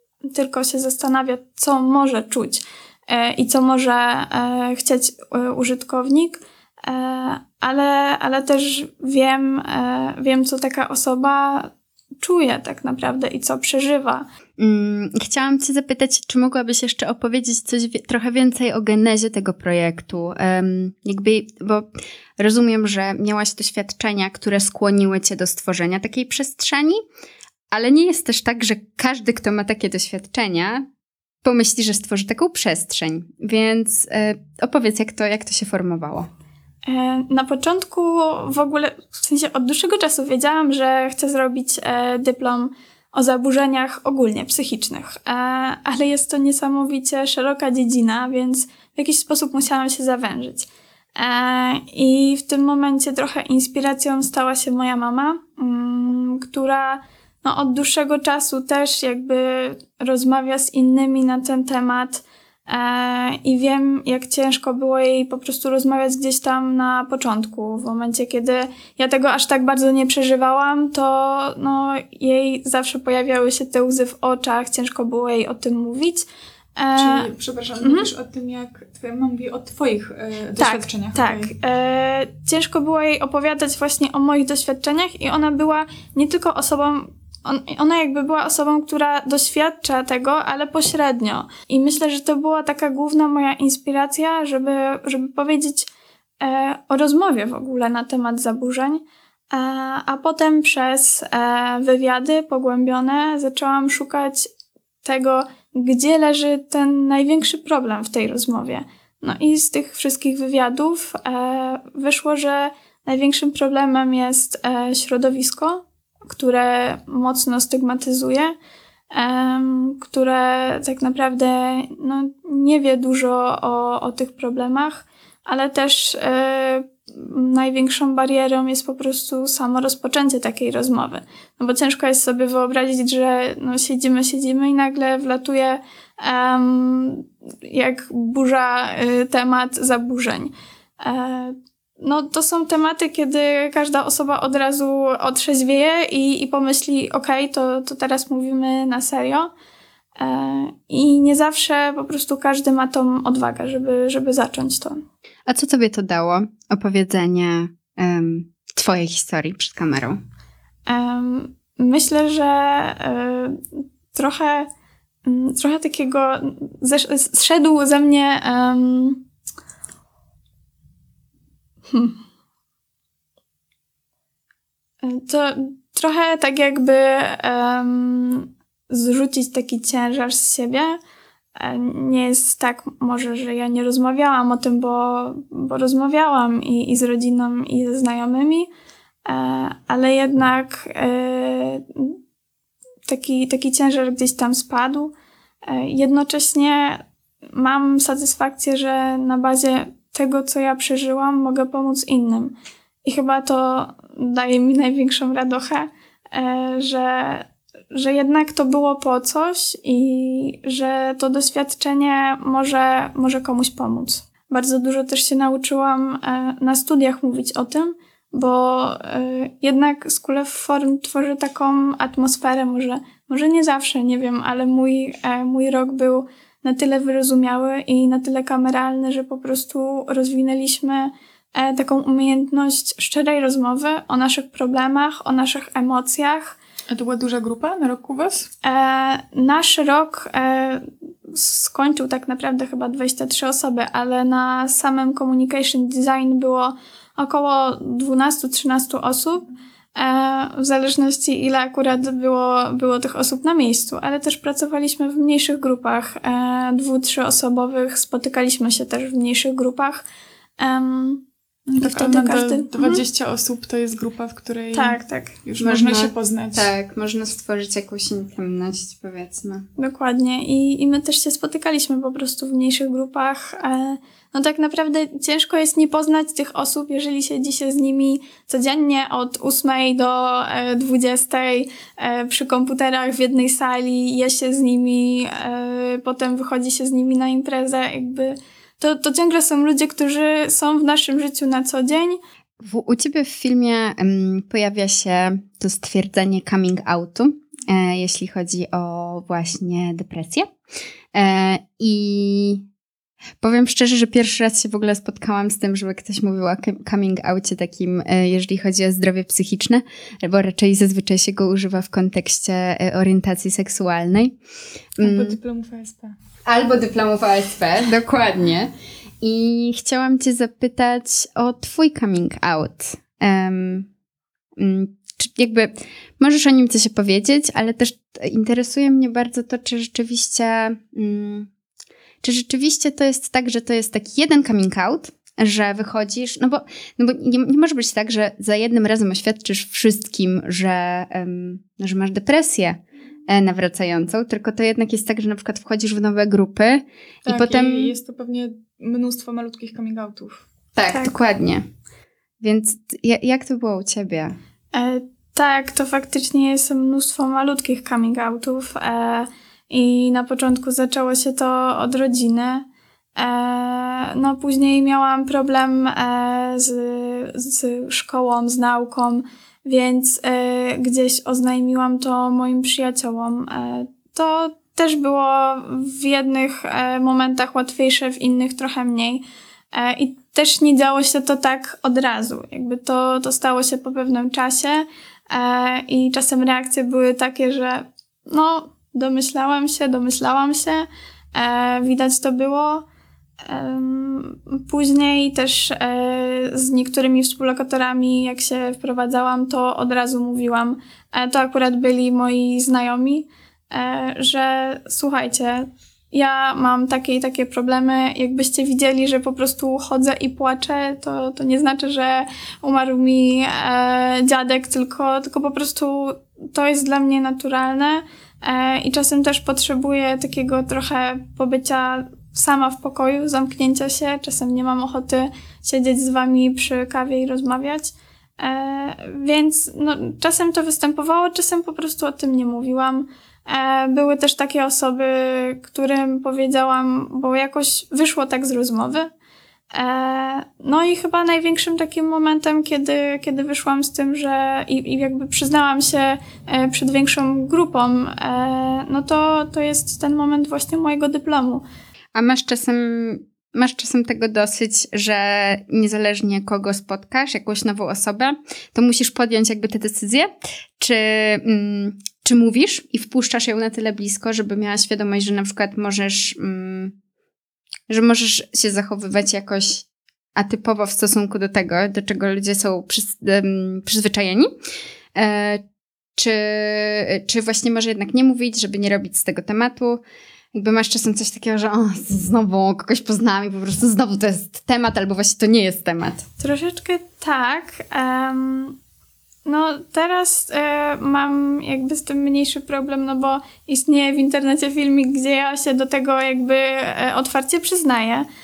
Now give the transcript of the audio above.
tylko się zastanawia, co może czuć i co może chcieć użytkownik, ale, ale też wiem, wiem, co taka osoba czuje tak naprawdę i co przeżywa. Mm, chciałam Cię zapytać, czy mogłabyś jeszcze opowiedzieć coś trochę więcej o genezie tego projektu? Um, jakby, bo rozumiem, że miałaś doświadczenia, które skłoniły Cię do stworzenia takiej przestrzeni, ale nie jest też tak, że każdy, kto ma takie doświadczenia, pomyśli, że stworzy taką przestrzeń. Więc e, opowiedz, jak to, jak to się formowało. E, na początku w ogóle, w sensie od dłuższego czasu wiedziałam, że chcę zrobić e, dyplom o zaburzeniach ogólnie psychicznych, e, ale jest to niesamowicie szeroka dziedzina, więc w jakiś sposób musiałam się zawężyć. I w tym momencie trochę inspiracją stała się moja mama, mm, która no, od dłuższego czasu też jakby rozmawia z innymi na ten temat i wiem, jak ciężko było jej po prostu rozmawiać gdzieś tam na początku. W momencie, kiedy ja tego aż tak bardzo nie przeżywałam, to no, jej zawsze pojawiały się te łzy w oczach, ciężko było jej o tym mówić. E, Czyli, przepraszam, mm -hmm. mówisz o tym, jak twoja mama mówi o twoich e, tak, doświadczeniach. Tak, okay. e, ciężko było jej opowiadać właśnie o moich doświadczeniach i ona była nie tylko osobą, on, ona jakby była osobą, która doświadcza tego, ale pośrednio. I myślę, że to była taka główna moja inspiracja, żeby, żeby powiedzieć e, o rozmowie w ogóle na temat zaburzeń. E, a potem przez e, wywiady pogłębione zaczęłam szukać tego, gdzie leży ten największy problem w tej rozmowie. No i z tych wszystkich wywiadów e, wyszło, że największym problemem jest e, środowisko, które mocno stygmatyzuje, um, które tak naprawdę no, nie wie dużo o, o tych problemach, ale też e, największą barierą jest po prostu samo rozpoczęcie takiej rozmowy. No bo ciężko jest sobie wyobrazić, że no, siedzimy, siedzimy i nagle wlatuje um, jak burza y, temat zaburzeń. No to są tematy, kiedy każda osoba od razu otrzeźwieje i, i pomyśli, okej, okay, to, to teraz mówimy na serio. E, I nie zawsze po prostu każdy ma tą odwagę, żeby, żeby zacząć to. A co tobie to dało, opowiedzenie um, twojej historii przed kamerą? Um, myślę, że um, trochę, trochę takiego zszedł ze mnie Hmm. To trochę tak jakby um, zrzucić taki ciężar z siebie. E, nie jest tak może, że ja nie rozmawiałam o tym, bo, bo rozmawiałam i, i z rodziną, i ze znajomymi, e, ale jednak e, taki, taki ciężar gdzieś tam spadł. Jednocześnie mam satysfakcję, że na bazie tego, co ja przeżyłam, mogę pomóc innym. I chyba to daje mi największą radochę, e, że, że jednak to było po coś i że to doświadczenie może, może komuś pomóc. Bardzo dużo też się nauczyłam e, na studiach mówić o tym, bo e, jednak School of Form tworzy taką atmosferę, może, może nie zawsze, nie wiem, ale mój, mój rok był na tyle wyrozumiały i na tyle kameralny, że po prostu rozwinęliśmy e, taką umiejętność szczerej rozmowy o naszych problemach, o naszych emocjach. A to była duża grupa na roku was? E, nasz rok e, skończył tak naprawdę chyba 23 osoby, ale na samym communication design było około 12-13 osób. E, w zależności ile akurat było, było tych osób na miejscu, ale też pracowaliśmy w mniejszych grupach, e, dwu, trzyosobowych, spotykaliśmy się też w mniejszych grupach. To tak, wtedy każdy... 20 mhm. osób to jest grupa, w której tak, tak. już można, można, się poznać. Tak, można stworzyć jakąś intymność, powiedzmy. Dokładnie. I, I my też się spotykaliśmy po prostu w mniejszych grupach. E, no tak naprawdę ciężko jest nie poznać tych osób, jeżeli siedzi się z nimi codziennie od 8 do 20 e, e, przy komputerach w jednej sali, je się z nimi, potem wychodzi się z nimi na imprezę, jakby to, to ciągle są ludzie, którzy są w naszym życiu na co dzień. W, u ciebie w filmie um, pojawia się to stwierdzenie coming outu, e, jeśli chodzi o właśnie depresję. E, I Powiem szczerze, że pierwszy raz się w ogóle spotkałam z tym, żeby ktoś mówił o coming outie takim, e, jeżeli chodzi o zdrowie psychiczne, bo raczej zazwyczaj się go używa w kontekście e, orientacji seksualnej. Albo mm. dyplomów ASP. Albo dyplomów ASP, dokładnie. I chciałam Cię zapytać o Twój coming out. Um, jakby możesz o nim coś opowiedzieć, ale też interesuje mnie bardzo to, czy rzeczywiście. Um, czy rzeczywiście to jest tak, że to jest taki jeden coming out, że wychodzisz, no bo, no bo nie, nie może być tak, że za jednym razem oświadczysz wszystkim, że, um, że masz depresję e, nawracającą, tylko to jednak jest tak, że na przykład wchodzisz w nowe grupy tak, i potem... I jest to pewnie mnóstwo malutkich coming outów. Tak, tak. dokładnie. Więc jak to było u ciebie? E, tak, to faktycznie jest mnóstwo malutkich coming outów. E, i na początku zaczęło się to od rodziny. E, no, później miałam problem e, z, z szkołą, z nauką, więc e, gdzieś oznajmiłam to moim przyjaciołom. To też było w jednych momentach łatwiejsze, w innych trochę mniej. I też nie działo się to tak od razu. Jakby to, to stało się po pewnym czasie i czasem reakcje były takie, że no, Domyślałam się, domyślałam się. E, widać to było. E, później też e, z niektórymi współlokatorami, jak się wprowadzałam, to od razu mówiłam. E, to akurat byli moi znajomi, e, że słuchajcie, ja mam takie i takie problemy. Jakbyście widzieli, że po prostu chodzę i płaczę, to, to nie znaczy, że umarł mi e, dziadek, tylko, tylko po prostu to jest dla mnie naturalne. E, I czasem też potrzebuję takiego trochę pobycia sama w pokoju, zamknięcia się. Czasem nie mam ochoty siedzieć z wami przy kawie i rozmawiać. E, więc no, czasem to występowało, czasem po prostu o tym nie mówiłam. E, były też takie osoby, którym powiedziałam, bo jakoś wyszło tak z rozmowy, no i chyba największym takim momentem, kiedy, kiedy wyszłam z tym, że i, i jakby przyznałam się e, przed większą grupą, e, no to, to jest ten moment właśnie mojego dyplomu. A masz czasem, masz czasem tego dosyć, że niezależnie kogo spotkasz, jakąś nową osobę, to musisz podjąć jakby tę decyzję, czy, mm, czy mówisz i wpuszczasz ją na tyle blisko, żeby miała świadomość, że na przykład możesz... Mm, że możesz się zachowywać jakoś atypowo w stosunku do tego, do czego ludzie są przyz, przyzwyczajeni. E, czy, czy właśnie może jednak nie mówić, żeby nie robić z tego tematu? Jakby masz czasem coś takiego, że o, znowu kogoś poznałam i po prostu znowu to jest temat, albo właśnie to nie jest temat. Troszeczkę tak. Um, no teraz e, mam jakby z tym mniejszy problem, no bo istnieje w internecie filmik, gdzie ja się do tego jakby e, otwarcie przyznaję.